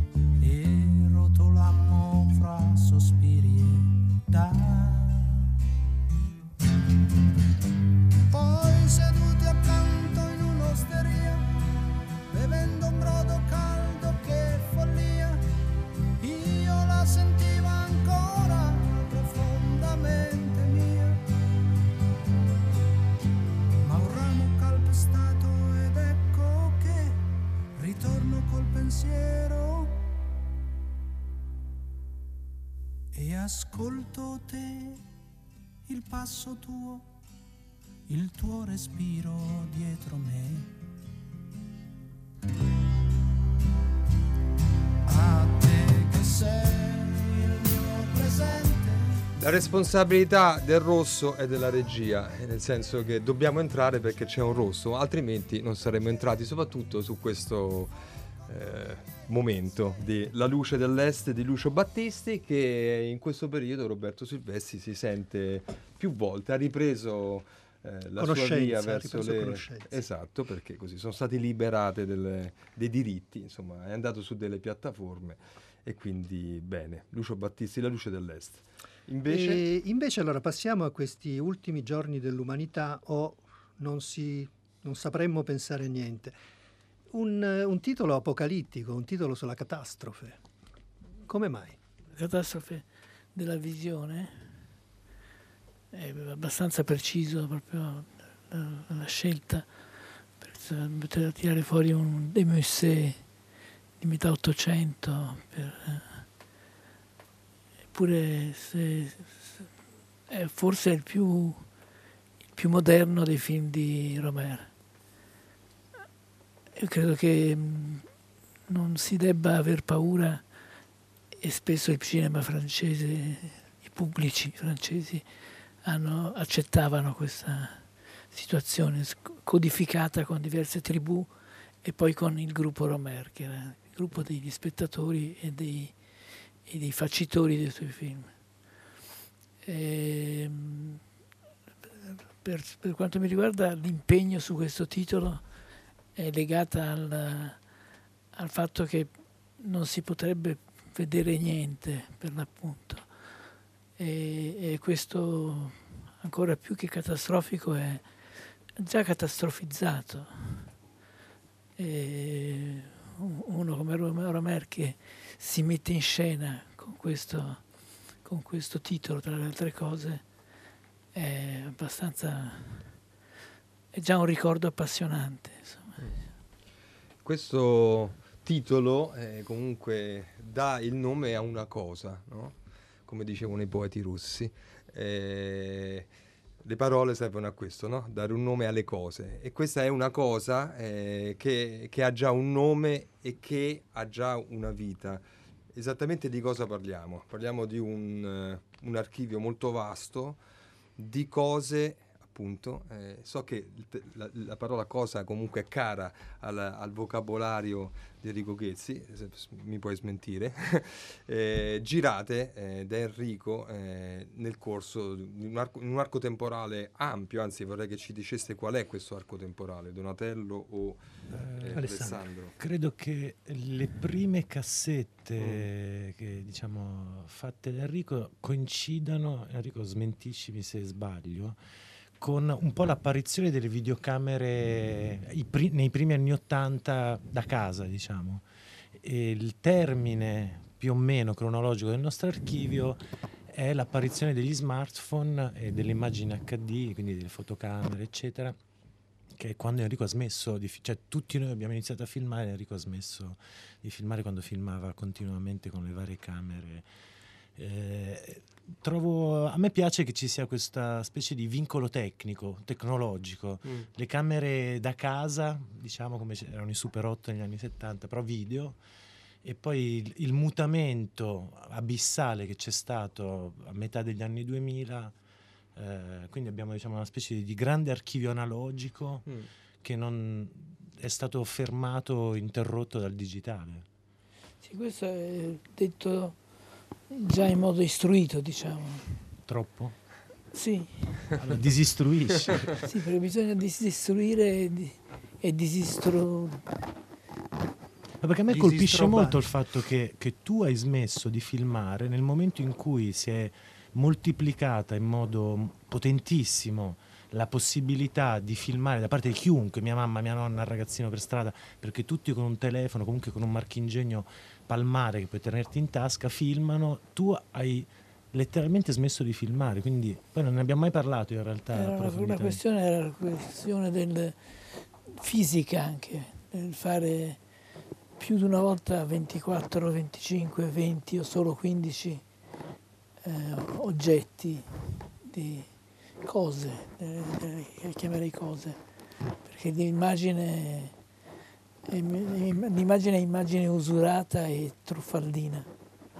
e rotolammo fra sospiri città. Poi seduti accanto in un'osteria, bevendo un brodo caldo che follia, io la sentivo ancora profondamente mia. Ma un ramo calpestato ed ecco che ritorno col pensiero ascolto te, il passo tuo, il tuo respiro dietro me. A te che sei il mio presente. La responsabilità del rosso è della regia, eh, nel senso che dobbiamo entrare perché c'è un rosso, altrimenti non saremmo entrati, soprattutto su questo eh, momento di La luce dell'est di Lucio Battisti che in questo periodo Roberto Silvestri si sente più volte, ha ripreso eh, la sua via verso le... conoscenza. Esatto, perché così sono state liberate delle- dei diritti, insomma è andato su delle piattaforme e quindi bene, Lucio Battisti, La luce dell'est. Invece... E invece allora passiamo a questi ultimi giorni dell'umanità o non, si, non sapremmo pensare niente. Un, un titolo apocalittico, un titolo sulla catastrofe. Come mai? La catastrofe della visione è abbastanza preciso proprio la, la scelta per poter tirare fuori un De Musset di metà Ottocento per, eh, eppure se- se- è forse il più, il più moderno dei film di Romer io credo che mh, non si debba aver paura e spesso il cinema francese, i pubblici francesi hanno- accettavano questa situazione codificata con diverse tribù e poi con il gruppo Romer, che era il gruppo degli spettatori e dei, e dei facitori dei suoi film. Ehm, per, per quanto mi riguarda l'impegno su questo titolo è legata al, al fatto che non si potrebbe vedere niente per l'appunto e, e questo ancora più che catastrofico è già catastrofizzato e un- uno come Rom- Romer che si mette in scena con questo, con questo titolo tra le altre cose è abbastanza è già un ricordo appassionante insomma. Questo titolo eh, comunque dà il nome a una cosa, no? come dicevano i poeti russi. Eh, le parole servono a questo, no? dare un nome alle cose. E questa è una cosa eh, che, che ha già un nome e che ha già una vita. Esattamente di cosa parliamo? Parliamo di un, eh, un archivio molto vasto di cose appunto. eh, so che la, la parola cosa comunque è cara al, al vocabolario di Enrico Ghezzi, se mi puoi smentire, eh, girate eh, da Enrico eh, nel corso di un arco, un arco temporale ampio, anzi vorrei che ci diceste qual è questo arco temporale, Donatello o eh, Alessandro. Alessandro. Credo che le prime cassette che diciamo fatte da Enrico coincidano, Enrico smentiscimi se sbaglio, con un po' l'apparizione delle videocamere pri- nei primi anni Ottanta da casa, diciamo. E il termine più o meno cronologico del nostro archivio è l'apparizione degli smartphone e delle immagini HD, quindi delle fotocamere, eccetera, che quando Enrico ha smesso di fi- cioè tutti noi abbiamo iniziato a filmare, Enrico ha smesso di filmare quando filmava continuamente con le varie camere. Eh, trovo, a me piace che ci sia questa specie di vincolo tecnico, tecnologico. Mm. Le camere da casa, diciamo come erano i Super 8 negli anni 70, però video, e poi il, il mutamento abissale che c'è stato a metà degli anni 2000. eh, quindi abbiamo diciamo, una specie di grande archivio analogico Mm. che non è stato fermato, interrotto dal digitale. Sì, questo è detto già in modo istruito, diciamo. Troppo? Sì, Allora, disistruisci. sì perché bisogna disistruire e, di- e disistru... Ma perché a me colpisce molto il fatto che, che tu hai smesso di filmare nel momento in cui si è moltiplicata in modo potentissimo la possibilità di filmare da parte di chiunque, mia mamma, mia nonna, il ragazzino per strada, perché tutti con un telefono, comunque con un marchingegno palmare che puoi tenerti in tasca, filmano, tu hai letteralmente smesso di filmare, quindi poi non ne abbiamo mai parlato in realtà. Era una, la questione era la questione del fisica anche, del fare più di una volta 24, 25, 20 o solo 15 eh, oggetti di cose, eh, eh, chiamerei cose, perché l'immagine, l'immagine è immagine usurata e truffaldina.